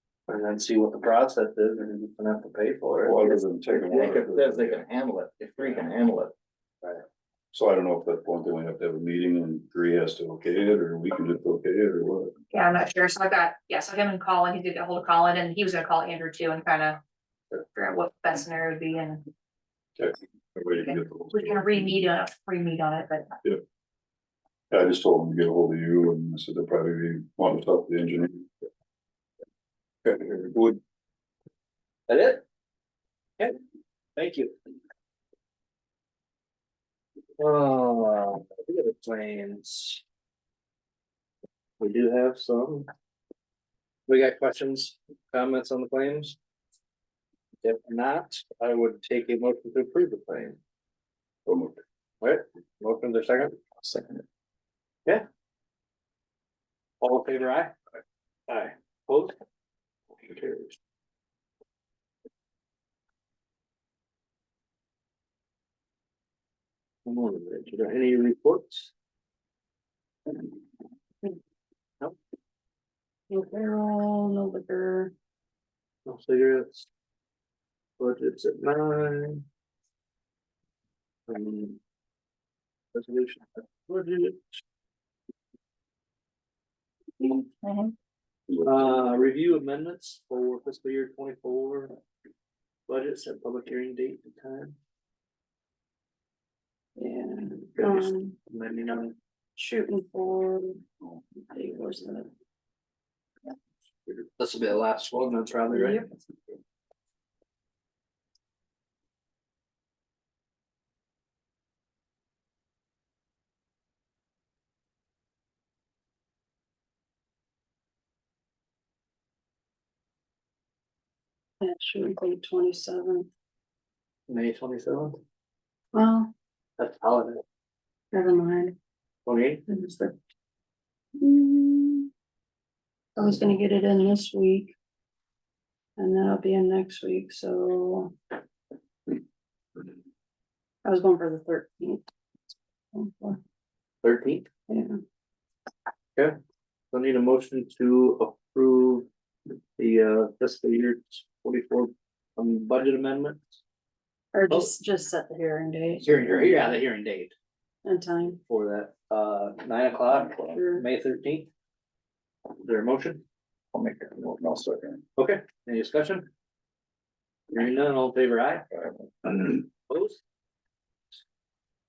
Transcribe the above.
And then see what the process is and you can have to pay for it. Well, it doesn't take a They can, while. says they can handle it, if three can handle it, So I don't know if that's one thing we have to have a meeting and three has to okay it, or we can just okay it, or what. Yeah, I'm not sure. So I got, yeah, so him and Colin, he did get hold of Colin and he was gonna call Andrew too and kind of. Figure out what the best scenario would be and That way you can get the whole we're gonna re-meet on, it- re-meet on it, but I just told them to get a hold of you and I said they'll probably be wanting to talk to the engineer. Okay, would, That it? Okay, thank you. Oh, we have the plans. We do have some. We got questions, comments on the claims? If not, I would take a motion to approve the claim. um, Right, motion to second, second, all in favor, aye? Aye. Both? Carries. Come on, Rich, are there any reports? no barrel, no liquor. No cigarettes. Budgets at nine. Um, Resolution. at budget. Uh, review amendments for fiscal year twenty-four. Budgets at public hearing date and time. And. just Um, Let me know. shooting for, I think it was the, This will be the last one, that's probably right. that should include twenty-seven. May twenty-seventh, Well, that's holiday, never mind, twenty-eighth, it was the. Hmm. I was gonna get it in this week. And then I'll be in next week, so. I was going for the thirteenth. thirteenth. Yeah, I need a motion to approve the uh fiscal year twenty-four um budget amendment. or just, just set the hearing date Hearing, yeah, the hearing date and time, for that, uh, nine o'clock, Sure. May thirteenth. Is there a motion? I'll make it, I'll second. Okay, any discussion? Hearing none, all in favor aye. Opposed?